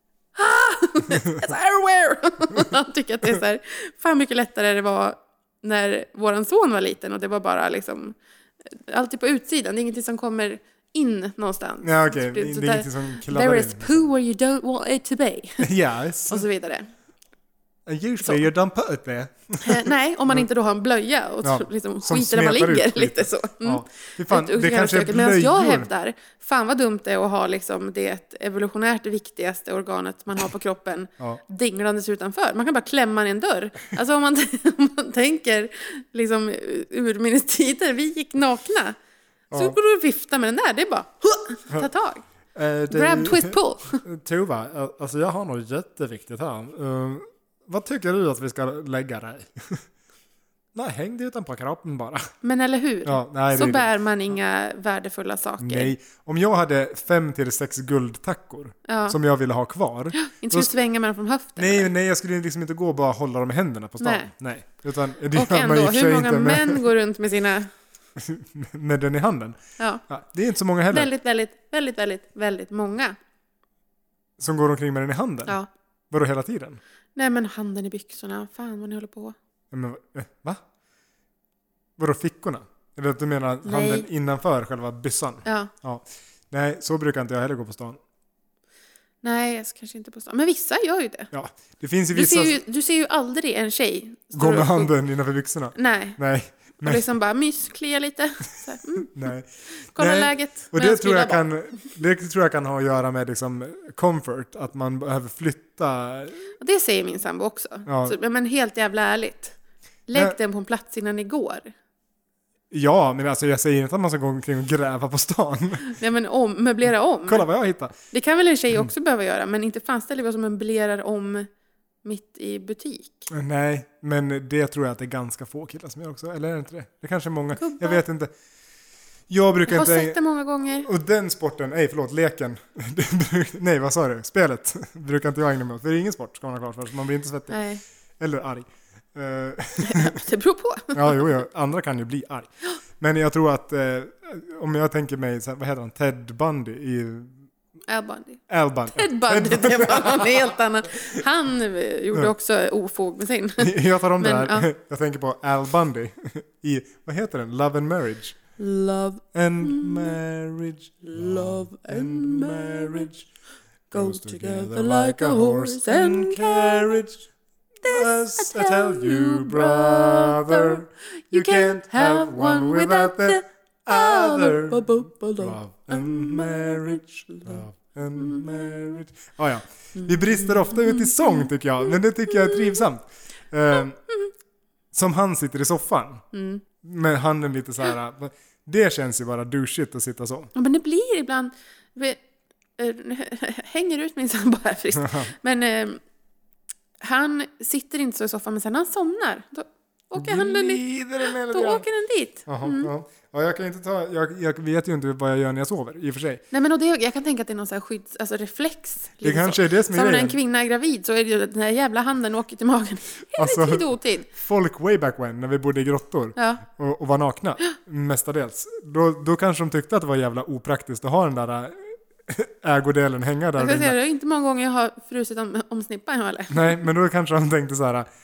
ah! It's everywhere! han tycker att det är så här, fan mycket lättare det var när våran son var liten och det var bara liksom, alltid på utsidan, det är ingenting som kommer in någonstans. Ja, okej. Typ, Så så Det, det där- är ingenting som There kladdar is in. liksom." poo where you don't want it to be. Yes. Och så vidare. And usually you dump out there. Eh, nej, om man inte då har en blöja och Ja, så liksom som skiter där man smetar ut ligger skiten. lite så. Mm. Ja. Fy fan, Ett- och det jävla kanske är stökigt. Medan jag blöjor. hävdar, fan vad dumt det är att ha liksom det evolutionärt viktigaste organet man har på kroppen Ja. dinglandes utanför. Man kan bara klämma ner en dörr. Alltså om man, om man tänker liksom urminnes tider, vi gick nakna. Så Ja. går du och viftar med den där, det är bara huh, ta tag. Eh, Grab, twist, pull. Tova, eh, alltså jag har något jätteviktigt här. Eh, vad tycker du att vi ska lägga dig? nej, häng dig utanpå kroppen bara. Men eller hur? Ja, nej, så det är- bär man inga värdefulla saker. Nej, om jag hade fem till sex guldtackor Ja. som jag ville ha kvar. Inte skulle då svänga med dem från höften. Nej, nej, jag skulle liksom inte gå och bara hålla dem i händerna på stan. Nej. Nej. Utan, det Och gör man i ändå, och för sig hur många inte med, män går runt med sina... med den i handen. Ja, Ja, det är inte så många heller väldigt, väldigt, väldigt, väldigt, väldigt många. som går omkring med den i handen. Ja. Vadå hela tiden? Nej men handen i byxorna, fan vad ni håller på. Ja, Men, eh, va? Vadå fickorna? Eller att du menar Nej. handen innanför själva byssan? Ja. Ja. Nej, så brukar inte jag heller gå på stan. Nej, jag ska kanske inte på stan. Men vissa gör ju det. Ja, det finns ju Du vissa ser ju, du ser ju aldrig en tjej som går med upp- handen innanför byxorna. Nej. Nej, Och men, liksom bara mys, klia lite. Så här, mm, nej. kolla Nej, läget. Och medan det tror, killar jag bara- kan, det tror jag kan ha att göra med liksom comfort, att man behöver flytta. Och det säger min sambo också. Ja. Så, men helt jävla ärligt. Lägg Men- den på en plats innan ni går. Ja, men alltså jag säger inte att man ska gå omkring och gräva på stan. Nej men om, möblera om. Kolla Mm. vad jag hittade. Det kan väl en tjej också behöva göra, men inte fan ställer vi oss och möblerar om mitt i butik. Nej, men det tror jag att det är ganska få killar som gör också. Eller är det inte det? Det kanske är många. Jag Gubbar. vet inte. Jag brukar Jag har inte... sett det många gånger. Och den sporten, nej förlåt, leken. Det bruk- nej vad sa du? Spelet brukar inte jag ägna mig åt. För det är ingen sport ska man ha klart för sig. Man blir inte svettig. Nej, Eller arg. Eh, det beror på. ja, jo, jo, andra kan ju bli arg. Men jag tror att eh, om jag tänker mig, så här, vad heter han, Ted Bundy i... Al Bundy. Al Bundy. Ted Bundy, det var någon helt annan. Han eh, gjorde också ofog med sin. Jag tar om det Men, här. ja. Jag tänker på Al Bundy i, vad heter den? Love and Marriage. Love And marriage, Love Mm. and marriage Goes together like a horse and carriage. This I tell you, brother, you can't have one without the other. Love and marriage, love and marriage. Ah, ja. Vi brister ofta ut i sång tycker jag, men det tycker jag är trivsamt. Eh, som han sitter i soffan. Med handen lite så här. Det känns ju bara douchigt att sitta så. Ja, men det blir ibland... vi- eh, hänger ut min sambo här friskt. Men eh, han sitter inte så i soffan, men sen när han somnar, då åker, han den dit, Glider det med lite då Mm. grann. åker den dit. Jaha, ja. ja, jag kan inte ta, jag, jag vet ju inte vad jag gör när jag sover i och för sig. Nej, men och det, jag kan tänka att det är någon så här skydds, alltså reflex. Det kanske är det som är Som när en grejen. kvinna är gravid så är det ju att den här jävla handen åker till magen. Hela Alltså- tid och otid. Folk way back when, när vi bodde i grottor Ja. och, och var nakna, mestadels, då, då kanske de tyckte att det var jävla opraktiskt att ha den där äh, ägodelen hänga där. Jag kan och säga, vinna. det är inte många gånger jag har frusit om, om snippan heller. Nej, men då kanske de tänkte så här,